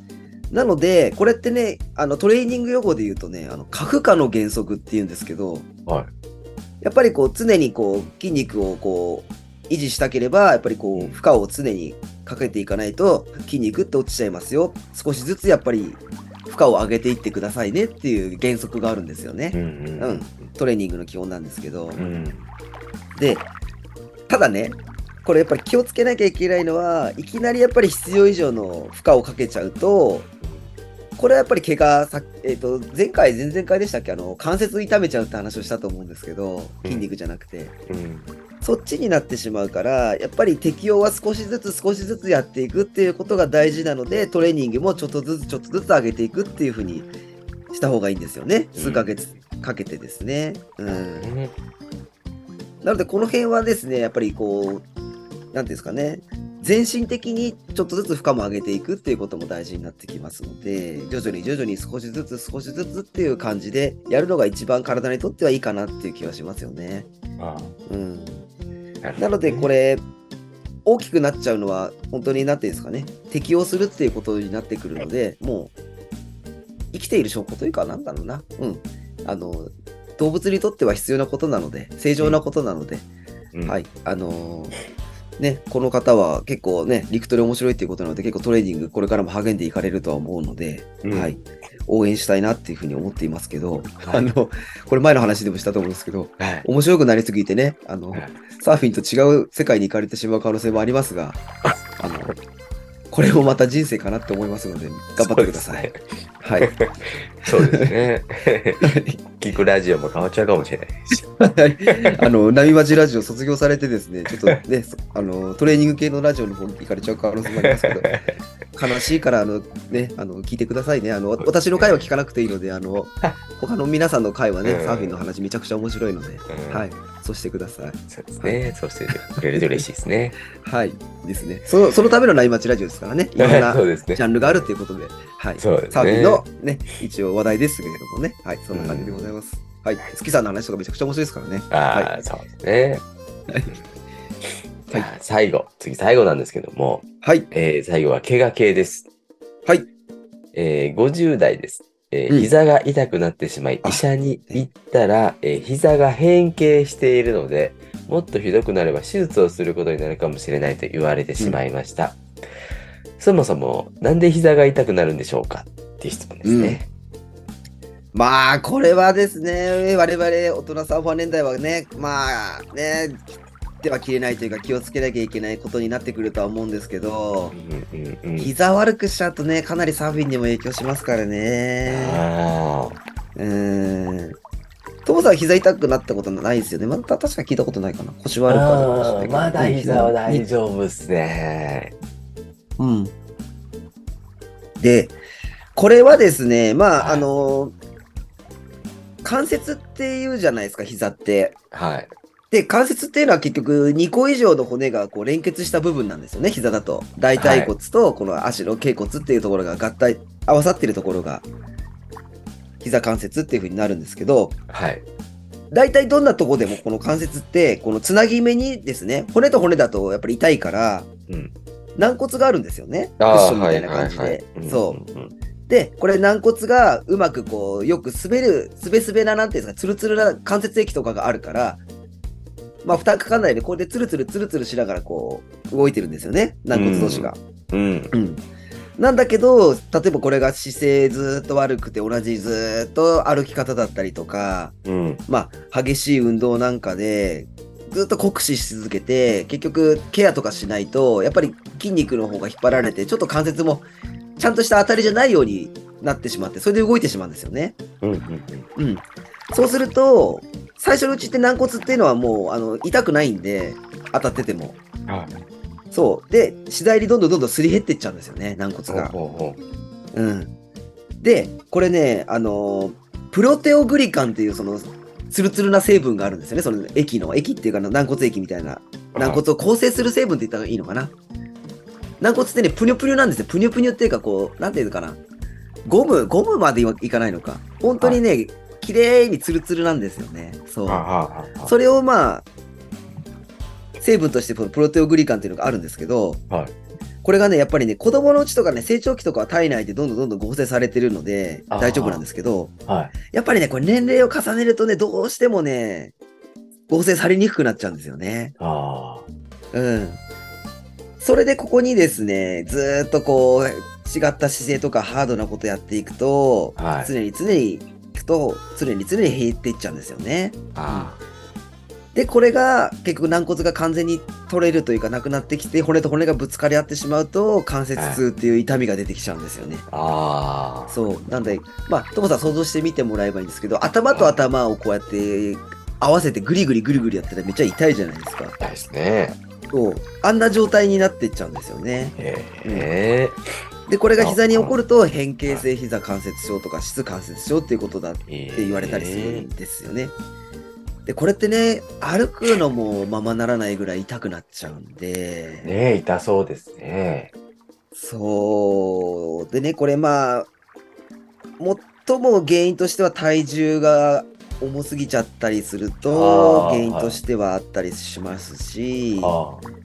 う。なので、これってね、あのトレーニング用語で言うとね、あの過負荷の原則っていうんですけど、はい。やっぱりこう常にこう筋肉をこう維持したければ、やっぱりこう、負荷を常にかけていかないと、筋肉って落ちちゃいますよ。少しずつやっぱり、負荷を上げていってくださいねっていう原則があるんですよね。んうんうん。トレーニングの基本なんですけど。うんで、ただね、これやっぱり気をつけなきゃいけないのは、いきなりやっぱり必要以上の負荷をかけちゃうと、これはやっぱり怪我さ、えっと前回、前々回でしたっけあの関節痛めちゃうって話をしたと思うんですけどうん筋肉じゃなくて、うんそっちになってしまうからやっぱり適応は少しずつ少しずつやっていくっていうことが大事なのでトレーニングもちょっとずつちょっとずつ上げていくっていうふうにした方がいいんですよね数ヶ月かけてですね。うんねなので、この辺はですね、やっぱりこう、なんていうんですかね、全身的にちょっとずつ負荷も上げていくっていうことも大事になってきますので、徐々に徐々に少しずつ少しずつっていう感じでやるのが一番体にとってはいいかなっていう気はしますよね。あうん。あなので、これれ、大きくなっちゃうのは、本当になんていうんですかね、適応するっていうことになってくるので、もう、生きている証拠というか、なんだろうな、うん。あの、動物にとっては必要なことなので、正常なことなので、はいい、あのーね、この方は結構ね、陸トレ面白いっていうことなので、結構トレーニングこれからも励んでいかれるとは思うので、はい、応援したいなっていうふうに思っていますけど、はいあの、これ前の話でもしたと思うんですけど、はい面白くなりすぎてね、あの、はいサーフィンと違う世界に行かれてしまう可能性もありますが、あの、これもまた人生かなって思いますので、頑張ってください。はい。 そうですね 聞くラジオも変わっちゃうかもしれないしあの、波町ラジオ卒業されてですね、ちょっとね、そあの、トレーニング系のラジオの方に行かれちゃう可能性もあります けど、悲しいから、あの、ね、あの、聞いてくださいね。あの、そうですね私の回は聞かなくていいので、あの、他の皆さんの回はね、うんサーフィンの話めちゃくちゃ面白いので、うんはい、そうしてください。そうですねそうしてくれると嬉しいですねはい、ですね。その、そのための波町ラジオですからね、いろん なそうですねジャンルがあるということで、はい、そうですねサーフィンのね、一応話題ですけれどもね、はい、そんな感じでございます。はい、月さんの話とかめちゃくちゃ面白いですからね。ああ、そうですね。じゃあ最後、次最後なんですけども、はい、えー最後は怪我系です。はい。えー50代です。えーうん膝が痛くなってしまい、あ医者に行ったら、えー膝が変形しているので、もっとひどくなれば手術をすることになるかもしれないと言われてしまいました。そもそも、なんで膝が痛くなるんでしょうかっていう質問ですね。まあこれはですね我々大人サーファー年代はねまあね切っては切れないというか気をつけなきゃいけないことになってくるとは思うんですけどうんうんうん膝悪くしちゃうとねかなりサーフィンにも影響しますからねあーうーんトモさん膝痛くなったことないですよねまだ確か聞いたことないかな腰悪くはなったあー。まだ膝は大丈夫ですね。うん。で、これはですね、まはあ、いあの関節っていうじゃないですか、膝って。はい。で、関節っていうのは結局2個以上の骨がこう連結した部分なんですよね、膝だと。大腿骨とこの足の脛骨っていうところが合体、合わさってるところが、膝関節っていう風になるんですけど、はい。大体どんなとこでもこの関節って、このつなぎ目にですね、骨と骨だとやっぱり痛いから、うん。軟骨があるんですよね。クあーッションみたいな感じはいはいでは。いそう。うんうんうんで、これ軟骨がうまくこう、よく滑る、すべすべななんていうんですか、ツルツルな関節液とかがあるから、まあ負担かかんないで、これでツルツルツルツルしながらこう、動いてるんですよね、軟骨同士が。うん。うんなんだけど、例えばこれが姿勢ずーっと悪くて、同じずーっと歩き方だったりとか、うん。まあ激しい運動なんかで、ずっと酷使し続けて、結局ケアとかしないと、やっぱり筋肉の方が引っ張られて、ちょっと関節もちゃんとした当たりじゃないようになってしまって、それで動いてしまうんですよね。うん。うんうん。そうすると、最初のうちって軟骨っていうのはもうあの痛くないんで、当たってても。はそう。で、次第にどんどんどんどんすり減っていっちゃうんですよね、軟骨い。が。ほうほうほうん。で、これね、あのープロテオグリカンっていうその、ツルツルな成分があるんですよね。その液の、液っていうかな軟骨液みたいな。う軟骨を構成する成分って言ったらいいのかな。軟骨ってね、ぷにゅぷにゅなんですよ。ぷにゅぷにゅっていうか、こう、なんていうのかな。ゴム、ゴムまではいかないのか。本当にね、綺麗にツルツルなんですよね。そう。はあはあはあはあそれをまあ、成分としてこのプロテオグリカンっていうのがあるんですけど、はいこれがね、やっぱりね、子供のうちとかね、成長期とかは体内でどんどんどんどん合成されてるので、あー大丈夫なんですけど、はい。やっぱりね、これ年齢を重ねるとね、どうしてもね、合成されにくくなっちゃうんですよね。ああ。うん。それでここにですね、ずーっとこう、違った姿勢とかハードなことやっていくと、はい常に常にいくと、常に常に減っていっちゃうんですよね。あで、これが結局軟骨が完全に取れるというかなくなってきて、骨と骨がぶつかり合ってしまうと、関節痛っていう痛みが出てきちゃうんですよね。あ。ああ。そう。なんで、まあ、ともさん想像してみてもらえばいいんですけど、頭と頭をこうやって合わせてグリグリグリグリやったらめっちゃ痛いじゃないですか。痛いですね。そう。あんな状態になっていっちゃうんですよね。ええで、これが膝に起こると、変形性膝関節症とか、質関節症っていうことだって言われたりするんですよね。で、これってね、歩くのもままならないぐらい痛くなっちゃうんで、ねえ、痛そうですね。そう。でね、これまあ、最も原因としては体重が重すぎちゃったりするとあ、ー原因としてはあったりしますし、あ